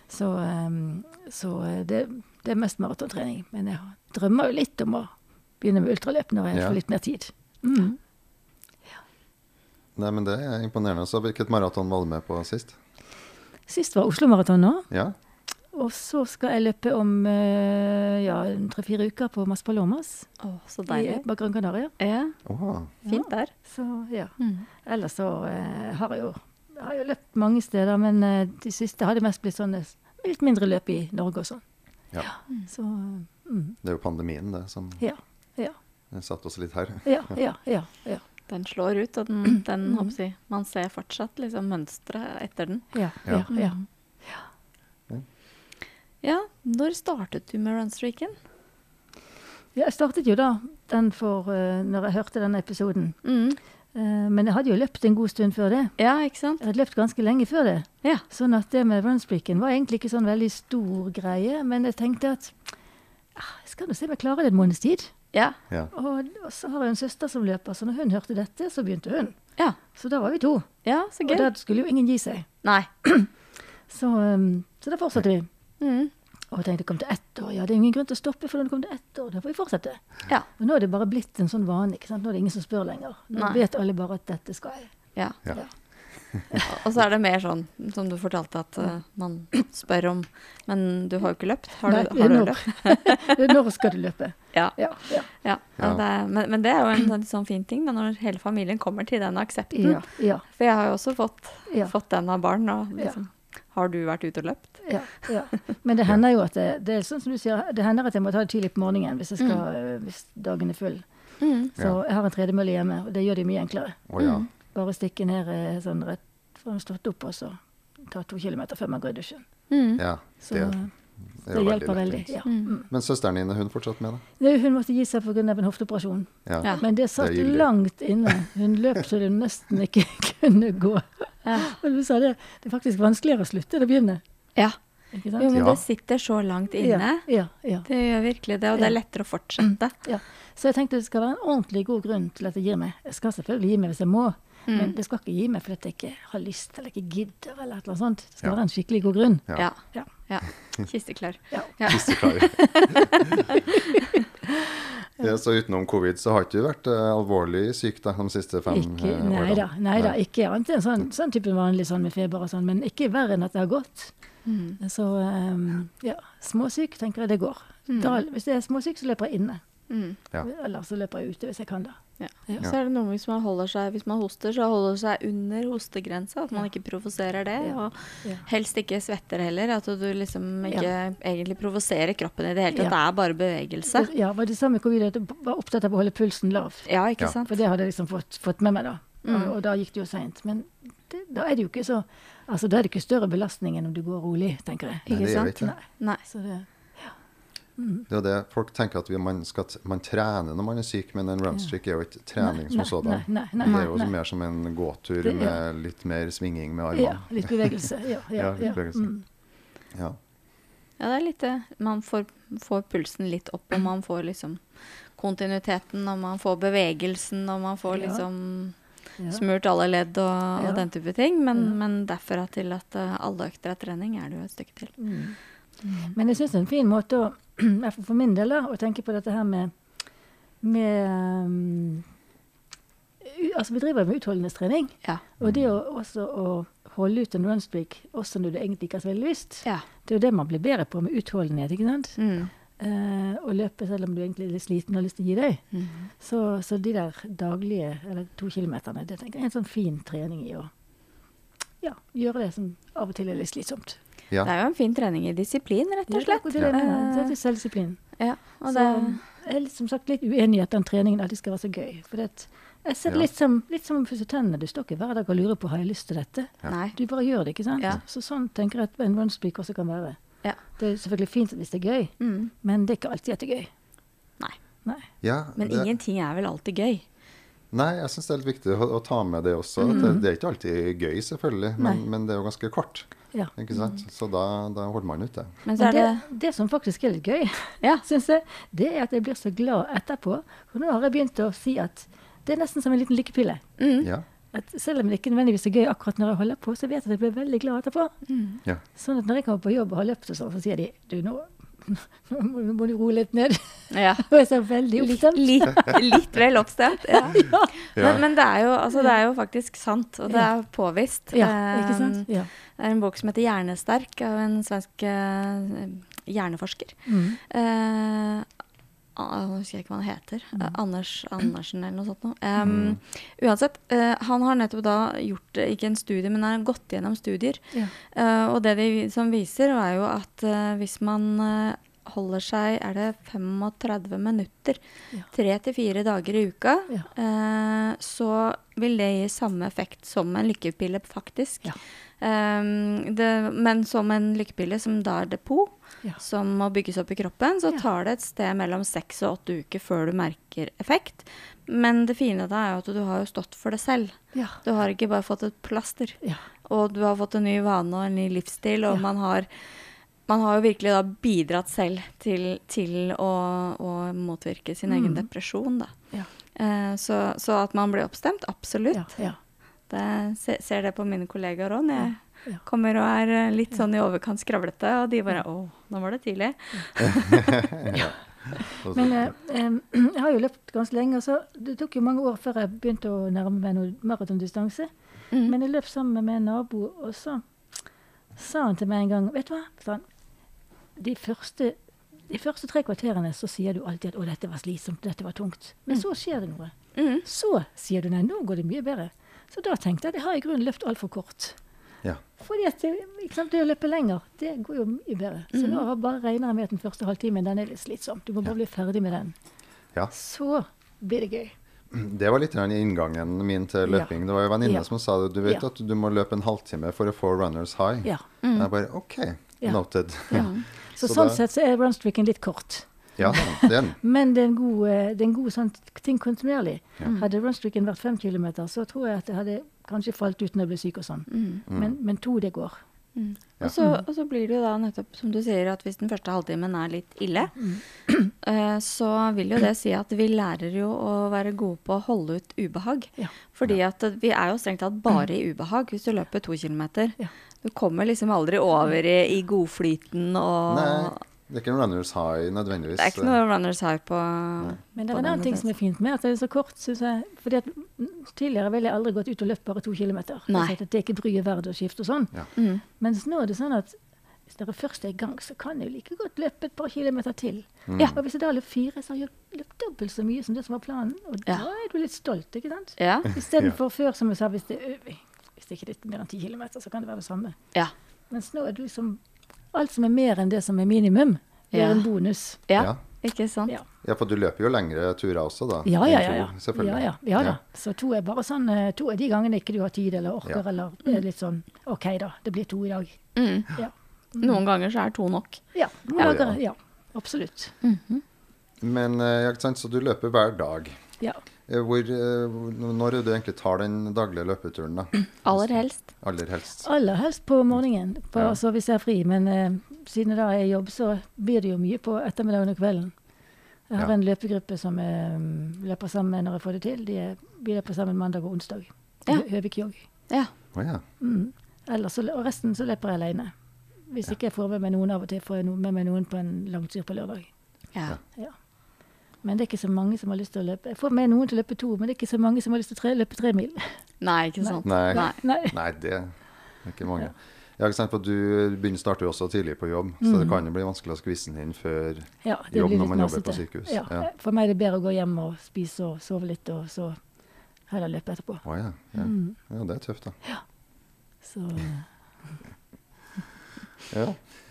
Så, eh, så eh, det, det er mest maratontrening. Men jeg drømmer jo litt om å begynne med ultraløp når jeg Ja. får litt mer tid. Nei, men det er imponerende. Så hvilket maraton var du med på sist? Sist var Oslo-maraton nå. Ja? Og så skal jeg løpe om eh, ja, tre-fire uker på Mas Palomas Å, så i deilig. Gran Canaria. Ja, Åh. fint der. Så ja. Mm. Ellers så eh, har jeg jo jeg har jo løpt mange steder, men eh, de siste har det mest blitt sånne s- litt mindre løp i Norge og sånn. Ja. Så eh, mm, Det er jo pandemien, det, som ja. Ja, satte oss litt her. ja, ja. ja, ja, Den slår ut, og den, den håper jeg, å si, man ser fortsatt liksom mønsteret etter den. ja, ja, Ja. ja. Mm. Ja, når startet du med runstreaken? ja jeg startet jo da den for eh, når jeg hørte denne episoden. Mm. Eh, men jeg hadde jo løpt en god stund før det. Ja, ikke sant? Jeg hadde løpt ganske lenge før det. Ja. Sånn at det med runstreaken var egentlig ikke sånn veldig stor greie. Men jeg tenkte at ah, jeg skal nå se om jeg klarer det en måneds tid. Ja. Ja. Og, og så har jeg en søster som løper, så når hun hørte dette, så begynte hun. Ja, Så da var vi to. ja så Og gøy. da skulle jo ingen gi seg. Nei. Så, um, så da fortsatte vi. Mm. Og jeg tenkte kom til ett år, ja det er ingen grunn til å stoppe, for når det kom til ett år, da får vi fortsette. Ja. Og nå er det bare blitt en sånn vane. ikke sant? Nå er det ingen som spør lenger. Nå Nei. vet alle bare at dette skal jeg. ja. Ja. Og så er det mer sånn, som du fortalte, at eh, man spør om Men du har jo ikke løpt. Har du, Nei, har du når- løpt? når skal du løpe? Ja. Ja. ja. ja. Ja. Det er, men, men det er jo en sånn, sånn fin ting, da, når hele familien kommer til den aksepten. Ja, ja, For jeg har jo også fått, Ja. fått den av barn. Og Ja. liksom, Har du vært ute og løpt? ja, ja. Men det hender jo at det, det er sånn som du sier, det hender at jeg må ta det tidlig på morgenen hvis, jeg Mm. skal, øh, hvis dagen er full. Så Ja. jeg har en tredemølle hjemme, og det gjør det mye enklere. Å ja. Bare stikke ned eh, sånn rett For hun stått opp og så ta to kilometer før man går i dusjen. Mm. Ja, Så eh, det, det, det er jo hjelper veldig. lettvint. Ja. Mm. Men søsteren din, er hun fortsatt med, da? Det, hun måtte gi seg pga. en hofteoperasjon. Ja. Ja. Men det satt Det er ille. langt inne. Hun løp så hun nesten ikke kunne gå. Ja. Og du sa det, det er faktisk vanskeligere å slutte enn å begynne. ja. Ikke Jo, sant? men Ja. det sitter så langt inne. Ja, ja, ja. Det gjør virkelig det, og det er lettere å fortsette. Så jeg tenkte det skal være en ordentlig god grunn til at jeg gir meg. Jeg skal selvfølgelig gi meg hvis jeg må, men det skal ikke gi meg fordi at jeg ikke har lyst eller ikke gidder. eller et eller annet sånt. Det skal Ja. være en skikkelig god grunn. Ja. Ja. Ja. ja. Kisteklar. Ja. Ja. Hvis du klarer. ja, så utenom covid så har ikke du vært eh, alvorlig syk da, de siste fem Ikke, eh, nei da, årene? nei da, ikke annet enn sånn, sånn type vanlig sånn med feber og sånn, men ikke verre enn at det har gått. Så ehm, ja, småsyk tenker jeg det går. Da, hvis jeg er småsyk, så løper jeg inne. Mm. Ja. Eller så løper jeg ute hvis jeg kan, da. Ja. Ja. Så er det noe med hvis man holder seg Hvis man hoster, så holder seg under hostegrensa. At man ikke provoserer det. Ja. Ja. Og helst ikke svetter heller. At du liksom ikke egentlig provoserer kroppen i det hele tatt. Ja. Det er bare bevegelse. Det- Ja, var det samme covid, at jeg var opptatt av å holde pulsen lav. Ja, ikke Ja. sant? For det hadde jeg liksom fått, fått med meg, da. Og, og da gikk det jo seint. Men det, da er det jo ikke så Altså, da er det ikke større belastning enn om du går rolig, tenker jeg. Nei, Ikke det gjør vi sant? ikke. Nei. Nei. Så det, Mm. Det er jo det. Folk tenker at vi, man, skal, t- man trener når man er syk, men en runstreak er jo ikke trening Nei, nei, som sådan. nei, nei, Det nei, er jo nei. mer som en gåtur Det- ja. med litt mer svinging med ja, armene. litt bevegelse. Ja, ja, Ja, litt ja. bevegelse. Mm. Ja. Ja, det er litt det. Man får, får pulsen litt opp, og man får liksom kontinuiteten, og man får bevegelsen, og man får Ja. liksom Ja. smurt alle ledd og, Ja. Mm. og den type ting. Men, Ja. men derfra til at eh, alle økter er trening, er det jo et stykke til. Mm. Men jeg syns det er en fin måte, å, i hvert fall for min del, da, å tenke på dette her med, med um, u- Altså, vi driver jo med utholdenhetstrening. Ja. Og det å, også å holde ut en runstreak også når du egentlig ikke har så veldig lyst, ja. det er jo det man blir bedre på med utholdenhet. ikke sant? Mm. Eh, å løpe selv om du egentlig er litt sliten og har lyst til å gi deg. Mhm. Så, så de der daglige, eller to kilometerne, det tenker jeg er en sånn fin trening i å ja, gjøre det som av og til er litt slitsomt. Ja. Det er jo en fin trening i disiplin, rett og Det er slett. akkurat det jeg mener. Det Eh, er til selvdisiplin. Ja, og Så det, jeg er litt, som sagt litt uenig i at den treningen alltid skal være så gøy. For det, at- jeg ser det Ja. litt som, litt som å pusse tennene. Du står ikke hver dag og lurer på har jeg lyst til dette. Ja. nei. Du bare gjør det, ikke sant? Ja. Så sånn tenker jeg at en runstreak også kan være. Ja. Det er selvfølgelig fint hvis det er gøy, Mm. men det er ikke alltid at det er gøy. Nei. Nei. Ja, Men det- ingenting er vel alltid gøy. Nei, jeg syns det er litt viktig å, å ta med det også. at Det, det er ikke alltid gøy, selvfølgelig, men, Mm. Nei. Mm. men det er jo ganske kort. Ja. Ikke sant? Så da, da holder man ut det. Men så Men er det det, det som faktisk er litt gøy, Ja. synes jeg, det er at jeg blir så glad etterpå. For nå har jeg begynt å si at det er nesten som en liten lykkepille. mm. Ja. At selv om det ikke nødvendigvis er gøy akkurat når jeg holder på, så vet jeg at jeg blir veldig glad etterpå. ja. Sånn at når jeg kommer på jobb og har løpt og sånn, så sier de du, nå, nå må- nå må du roe litt ned. ja. Og jeg er så veldig Litt, oppstemt. litt, litt vel oppstemt. Ja. Ja. Men, men det, er jo, altså, det er jo faktisk sant, og det Ja. er påvist. Ja, ikke sant? Eh, Ja. Det er en bok som heter 'Hjernesterk' av en svensk eh, hjerneforsker. Mm. Eh, ah, Nå husker jeg ikke hva han heter. Eh, Anders Andersen eller noe sånt. Noe. Em, Uansett, eh, han har nettopp da gjort eh, ikke en studie, men han har gått gjennom studier. Ja. Eh, og det de vi- som viser, er jo at eh, hvis man eh, holder seg er det 35 minutter Ja. tre til fire dager i uka, Ja. eh, så vil det gi samme effekt som en lykkepille, faktisk. Ja. Ehm, det, men som en lykkepille som da er depot, Ja. som må bygges opp i kroppen, så Ja. tar det et sted mellom seks og åtte uker før du merker effekt. Men det fine da er jo at du har jo stått for det selv. Ja. Du har ikke bare fått et plaster. Ja. Og du har fått en ny vane og en ny livsstil, og Ja. man, har, man har jo virkelig da bidratt selv til, til å, å motvirke sin egen Mm. depresjon, da. Ja. Eh, så, så at man blir oppstemt, absolutt. Ja. Ja. Det, se, ser det på mine kollegaer òg. når Jeg Ja. kommer og er eh, litt sånn i overkant skravlete, og de bare Å, nå var det tidlig. Og så- Men eh, em, jeg har jo løpt ganske lenge, og så det tok jo mange år før jeg begynte å nærme meg noe maratondistanse. Mm. Men jeg løp sammen med en nabo, og så sa han til meg en gang Vet du hva? sa han. De første, de første tre kvarterene så sier du alltid at 'Å, dette var slitsomt. Dette var tungt.' Men så skjer det noe. Mm. Så sier du 'Nei, nå går det mye bedre'. Så da tenkte jeg det har i grunnen løpt altfor kort. ja. Fordi at det, ikke sant, det å løpe lenger, det går jo mye bedre. Så Mhm. nå har- bare regner jeg med at den første halvtimen den er litt slitsom. Du må bare bli ferdig med den. ja. Så blir det gøy. Det var litt grann i inngangen min til Ja. løping. Det var jo venninne Ja. som sa det. Du vet Ja. at du må løpe en halvtime for å få runners high. Ja. Mm. Jeg bare OK, Ja. noted. ja. Så, Så sånn da- sett så er runstreaken litt kort. Ja, det er den. Men det er en god, eh, det er en god sånn ting kontinuerlig. Ja. Mm. Hadde runstreaken vært fem kilometer, så tror jeg at jeg hadde kanskje falt ut når jeg ble syk og sånn. Mm. Mm. Men, men to, det går. Mm. Ja. Og, så, og så blir det jo da nettopp som du sier, at hvis den første halvtimen er litt ille, Mm. eh, så vil jo det si at vi lærer jo å være gode på å holde ut ubehag. Ja. Fordi at vi er jo strengt tatt bare i ubehag hvis du løper to kilometer. Ja. Du kommer liksom aldri over i, i godflyten og Nei, det er ikke en runners high nødvendigvis. eh, Det er ikke noe runners high på Men på det er en den annen ting som er fint med at det er så kort, synes jeg. Fordi at mm, tidligere ville jeg aldri gått ut og løpt bare to kilometer. Nei. Jeg sa at Det er ikke bryet verdt å skifte og sånn. Ja. Mm. Mens nå er det sånn at hvis dere først er i gang, så kan jeg jo like godt løpe et par kilometer til. Mm. Og hvis jeg da løper fire, så har jeg jo løpt dobbelt så mye som det som var planen. Og Ja. da er du litt stolt, ikke sant? Ja. Istedenfor før, som jeg sa, hvis det, ø- hvis det ikke er litt mer enn ti kilometer, så kan det være det samme. Ja. Mens nå er det liksom Alt som er mer enn det som er minimum, blir Ja. en bonus. ja. Ja. Ikke sant? Ja. Ja, for du løper jo lengre turer også, da. Ja, ja, enn ja. to, ja. Selvfølgelig. Ja, ja, ja, da. Ja. Så to er bare sånn eh, To er de gangene ikke du har tid eller orker, Ja. eller er litt sånn OK, da. Det blir to i dag. Mm. Ja. Noen ganger så er to nok. Ja. Noen Ja. dager. Ja. Absolutt. Mhm. Men eh, ja, ikke sant, så du løper hver dag. Ja. Eh, Hvor, eh, hvor- når er det du egentlig tar den daglige løpeturen, da? Mm. Aller helst. Aller helst. Aller helst på morgenen, på, Ja. altså hvis jeg er fri. Men eh, siden jeg da er i jobb, så blir det jo mye på ettermiddagen og kvelden. Jeg har Ja. en løpegruppe som eh, løper sammen med når jeg får det til. De er, vi løper sammen mandag og onsdag. Ja. Hø- Høvikjogg. Ja. Å ja. Mm. Ellers så, og resten så løper jeg alene. Hvis ikke jeg får med meg noen av og til, får jeg no med meg noen på en langtur på lørdag. ja. Men det er ikke så mange som har lyst til å løpe. Jeg får med noen til å løpe to, men det er ikke så mange som har lyst til å tre, løpe tre mil. Nei, ikke sant. Nei. Nei. Nei. Nei, det er ikke mange. Ja. ikke sant, for Du begynner starter jo også tidlig på jobb, så det kan jo bli vanskelig å skvisse den inn før Ja, Jobb når Mm. litt man jobber på masete. sykehus. Ja. Ja. For meg er det bedre å gå hjem og spise og sove litt, og så heller løpe etterpå. Å ja. Ja. Mm. ja, det er tøft, da. Så eh, Ja.